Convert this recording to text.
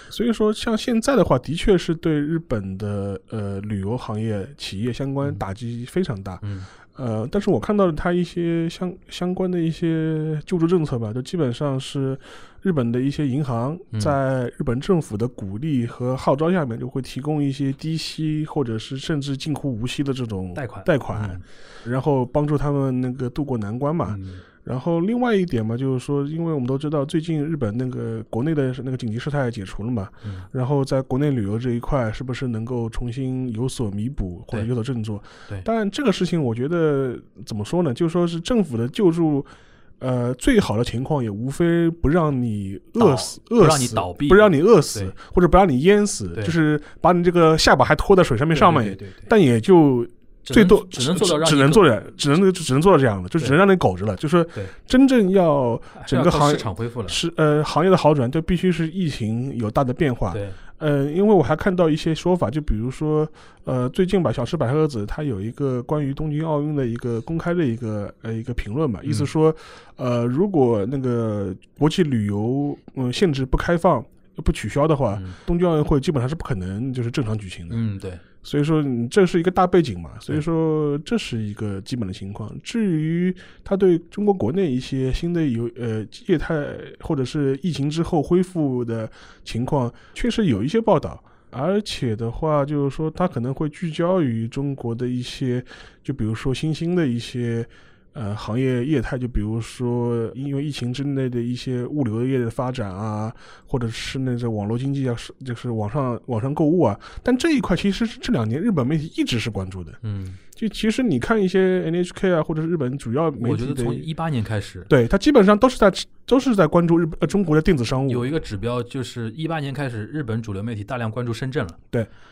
所以说像现在的话，的确是对日本的呃旅游行业、企业相关嗯打击非常大。嗯呃，但是我看到了它一些相相关的一些救助政策吧，就基本上是日本的一些银行嗯在日本政府的鼓励和号召下面，就会提供一些低息或者是甚至近乎无息的这种贷款贷款，然后帮助他们那个渡过难关嘛。嗯嗯然后另外一点嘛，就是说，因为我们都知道最近日本那个国内的那个紧急事态解除了嘛，嗯然后在国内旅游这一块，是不是能够重新有所弥补或者对有所振作？对但这个事情我觉得怎么说呢？就是说是政府的救助，呃，最好的情况也无非不让你饿死，不饿让你死，倒闭不让你饿死对，或者不让你淹死，对就是把你这个下巴还拖在水上面上面，对对对对但也就只最能多只能做到让只你能更做点，只能只能做到这样的，就对只能让你苟着了。就是对真正要还是整要个靠行市业场恢复了，是呃行业的好转，就必须是疫情有大的变化。对，呃，因为我还看到一些说法，就比如说，呃，最近吧，小吃百合子它有一个关于东京奥运的一个公开的一个呃一个评论嘛，意思嗯说，呃，如果那个国际旅游嗯、呃限制不开放。不取消的话，嗯东京奥运会基本上是不可能就是正常举行的。嗯对，所以说你这是一个大背景嘛，所以对说这是一个基本的情况。至于它对中国国内一些新的有呃业态或者是疫情之后恢复的情况，确实有一些报道。而且的话，就是说它可能会聚焦于中国的一些，就比如说新兴的一些呃行业业态，就比如说因为疫情之内的一些物流业的发展啊，或者是那种网络经济啊，是就是网上网上购物啊，但这一块其实是这两年日本媒体一直是关注的。嗯，就其实你看一些 NHK 啊，或者是日本主要媒我觉体得的，从一八年开始，对它基本上都是在都是在关注日本呃中国的电子商务。有一个指标，就是一八年开始，日本主流媒体大量关注深圳了。对，